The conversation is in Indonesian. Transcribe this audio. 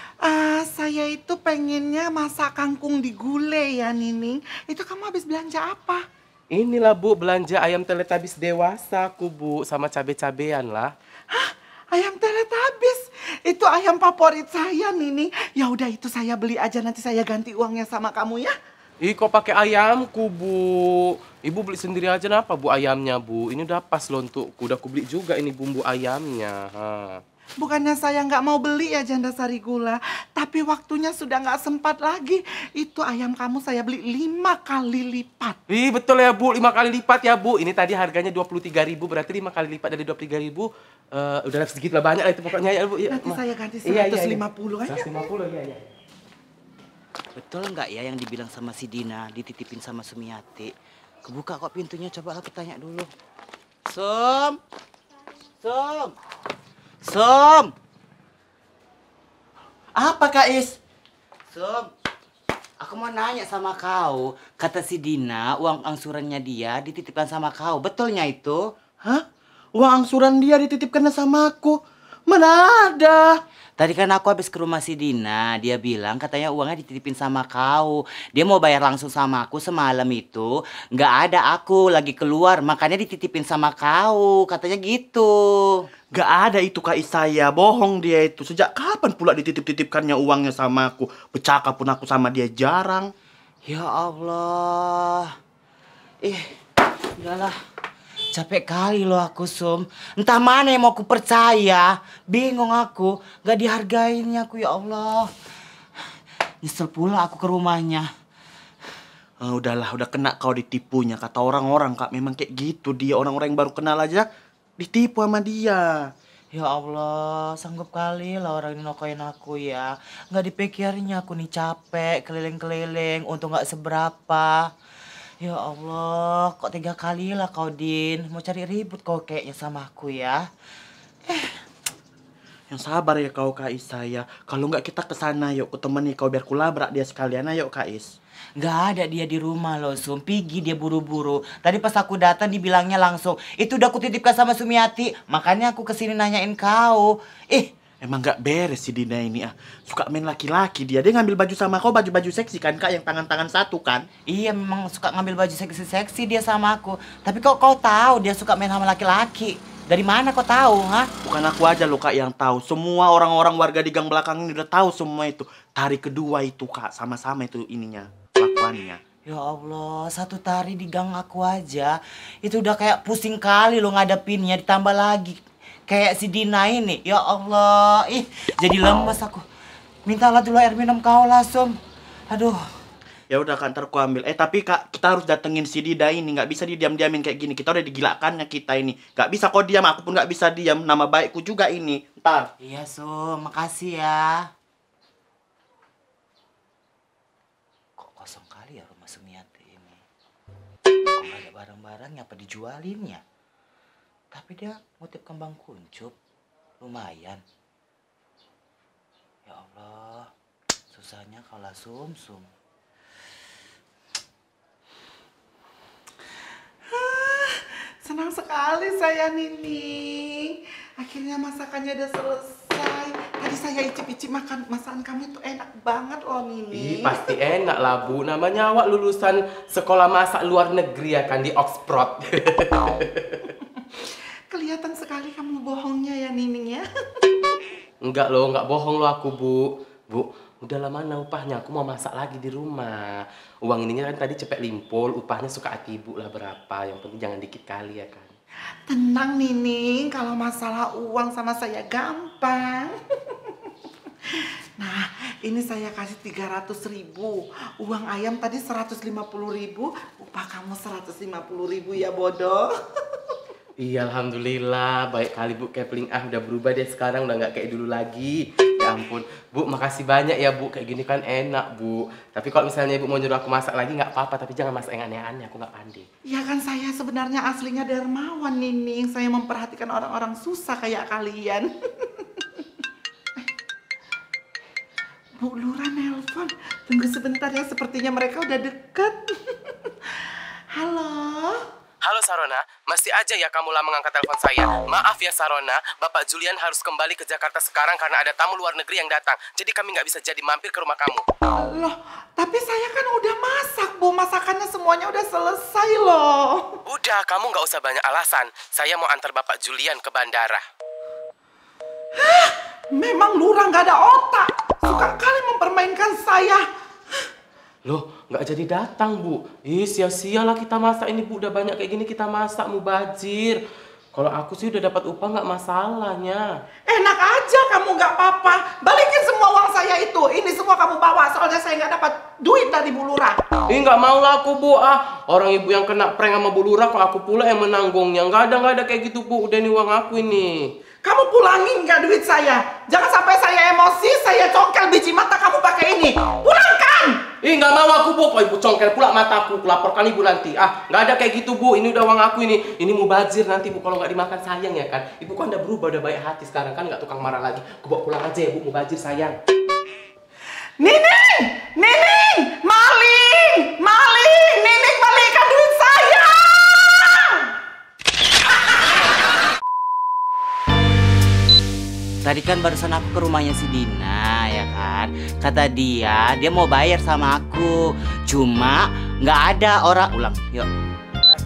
Ah, saya itu pengennya masak kangkung di gulai ya, Nining. Itu kamu habis belanja apa? Inilah bu belanja ayam teletabis dewasa aku bu sama cabe-cabean lah. Hah? Ayam teletabis. Itu ayam favorit saya, Nining. Ya udah itu saya beli aja nanti saya ganti uangnya sama kamu ya. Ih, kok pakai ayamku, Bu? Ibu beli sendiri aja kenapa, Bu, ayamnya, Bu? Ini udah pas loh untukku. Udah aku beli juga ini bumbu ayamnya. Ha. Bukannya saya nggak mau beli ya janda sari gula, tapi waktunya sudah nggak sempat lagi. Itu ayam kamu saya beli lima kali lipat. Ih, betul ya, Bu. Lima kali lipat ya, Bu. Ini tadi harganya 23.000 berarti lima kali lipat dari 23.000 ribu. Eh, udah sedikit lah banyak lah itu pokoknya ya, Bu. Iya, Nanti Ma. saya ganti Iya, iya, 150 iya. aja. 150 iya, iya. Betul nggak ya yang dibilang sama si Dina dititipin sama Sumiati? Kebuka kok pintunya, coba aku tanya dulu. Sum, Sum, Sum. Apa Kak Is? Sum, aku mau nanya sama kau. Kata si Dina, uang angsurannya dia dititipkan sama kau. Betulnya itu? Hah? Uang angsuran dia dititipkan sama aku. Mana ada? Tadi kan aku habis ke rumah si Dina, dia bilang katanya uangnya dititipin sama kau. Dia mau bayar langsung sama aku semalam itu. Nggak ada aku lagi keluar, makanya dititipin sama kau. Katanya gitu. Gak ada itu Kak Isaya, bohong dia itu. Sejak kapan pula dititip-titipkannya uangnya sama aku? Bercakap pun aku sama dia jarang. Ya Allah. Ih, udahlah. Capek kali loh aku, Sum. Entah mana yang mau aku percaya. Bingung aku. Gak dihargainnya aku, ya Allah. Nyesel pula aku ke rumahnya. Ah, udahlah, udah kena kau ditipunya. Kata orang-orang Kak, memang kayak gitu dia. Orang-orang yang baru kenal aja ditipu sama dia. Ya Allah, sanggup kali lah orang ini nokoin aku ya. Nggak dipikirnya aku nih capek, keliling-keliling, untuk nggak seberapa. Ya Allah, kok tiga kali lah kau Din. Mau cari ribut kau kayaknya sama aku ya. Yang sabar ya kau Kak Isaya. Kalau nggak kita ke sana yuk, ku temani kau biar ku labrak dia sekalian. Ayo Kak Is. Nggak ada dia di rumah loh, Sum. Pigi dia buru-buru. Tadi pas aku datang dibilangnya langsung, itu udah aku titipkan sama Sumiati. Makanya aku ke sini nanyain kau. Eh, Emang nggak beres si Dina ini ah. Suka main laki-laki dia. Dia ngambil baju sama kau, baju-baju seksi kan Kak, yang tangan-tangan satu kan? Iya memang suka ngambil baju seksi-seksi dia sama aku. Tapi kok kau tahu dia suka main sama laki-laki? Dari mana kau tahu, ha? Bukan aku aja loh kak yang tahu. Semua orang-orang warga di gang belakang ini udah tahu semua itu. Tari kedua itu kak, sama-sama itu ininya, kelakuannya. Ya Allah, satu tari di gang aku aja. Itu udah kayak pusing kali lo ngadepinnya. Ditambah lagi kayak si Dina ini. Ya Allah, ih jadi lemes aku. Mintalah dulu air minum kau langsung. Aduh, Ya udah ntar aku ambil. Eh tapi kak, kita harus datengin si Dida ini. Nggak bisa didiam-diamin kayak gini. Kita udah digilakannya kita ini. Nggak bisa kau diam, aku pun nggak bisa diam. Nama baikku juga ini. Ntar. iya Sum, makasih ya. Kok kosong kali ya rumah Sumiati ini? Kok ada barang-barangnya apa dijualin ya? Tapi dia ngutip kembang kuncup, lumayan. Ya Allah, susahnya kalau sum-sum. Senang sekali saya Nini. Akhirnya masakannya udah selesai. Tadi saya icip-icip makan masakan kamu itu enak banget loh Nini. Ih, pasti enak lah, Bu. Namanya awak lulusan sekolah masak luar negeri ya kan di Oxford. Kelihatan sekali kamu bohongnya ya Nining ya. enggak loh, enggak bohong loh aku, Bu. Bu, udah lama mana upahnya? Aku mau masak lagi di rumah. Uang ininya kan tadi cepet limpul, upahnya suka hati Ibu lah berapa. Yang penting jangan dikit kali ya kan. Tenang Nining, kalau masalah uang sama saya gampang. Nah, ini saya kasih 300 ribu. Uang ayam tadi 150 ribu. Upah kamu 150 ribu ya bodoh. Iya, alhamdulillah. Baik kali Bu Kepling ah udah berubah deh sekarang udah nggak kayak dulu lagi. Ya ampun, Bu makasih banyak ya Bu. Kayak gini kan enak Bu. Tapi kalau misalnya Ibu mau nyuruh aku masak lagi nggak apa-apa. Tapi jangan masak yang aneh-aneh. Aku nggak pandai. Ya kan saya sebenarnya aslinya dermawan Nining. Saya memperhatikan orang-orang susah kayak kalian. Bu Lura nelpon. Tunggu sebentar ya, sepertinya mereka udah deket. Halo? Halo Sarona, masih aja ya kamu lah mengangkat telepon saya. Maaf ya Sarona, Bapak Julian harus kembali ke Jakarta sekarang karena ada tamu luar negeri yang datang. Jadi kami nggak bisa jadi mampir ke rumah kamu. Loh, tapi saya kan udah masak, Bu. Masakannya semuanya udah selesai loh. Udah, kamu nggak usah banyak alasan. Saya mau antar Bapak Julian ke bandara. Memang Lura nggak ada otak. Suka kali mempermainkan saya. Loh, nggak jadi datang, Bu. Ih, sia-sialah kita masak ini, Bu. Udah banyak kayak gini kita masak, mubazir. Kalau aku sih udah dapat upah nggak masalahnya. Enak aja kamu nggak apa-apa. Balikin semua uang saya itu. Ini semua kamu bawa soalnya saya nggak dapat duit dari Bu Lurah. Ih, nggak mau lah aku, Bu. Ah, orang ibu yang kena prank sama Bu Lurah, kok aku pula yang menanggungnya. Nggak ada, nggak ada kayak gitu, Bu. Udah ini uang aku ini. Kamu pulangin nggak duit saya? Jangan sampai saya emosi, saya congkel biji mata kamu pakai ini. Pulangkan! Ih, nggak mau aku, Bu. Kok ibu congkel pula mataku. Laporkan ibu nanti. Ah, nggak ada kayak gitu, Bu. Ini udah uang aku ini. Ini mubazir nanti, Bu. Kalau nggak dimakan sayang ya kan. Ibu kan udah berubah, udah baik hati sekarang kan nggak tukang marah lagi. Aku bawa pulang aja ya, Bu. Mubazir sayang. Nining! Maling! Maling! Tadi kan barusan aku ke rumahnya si Dina ya kan Kata dia dia mau bayar sama aku Cuma nggak ada orang Ulang yuk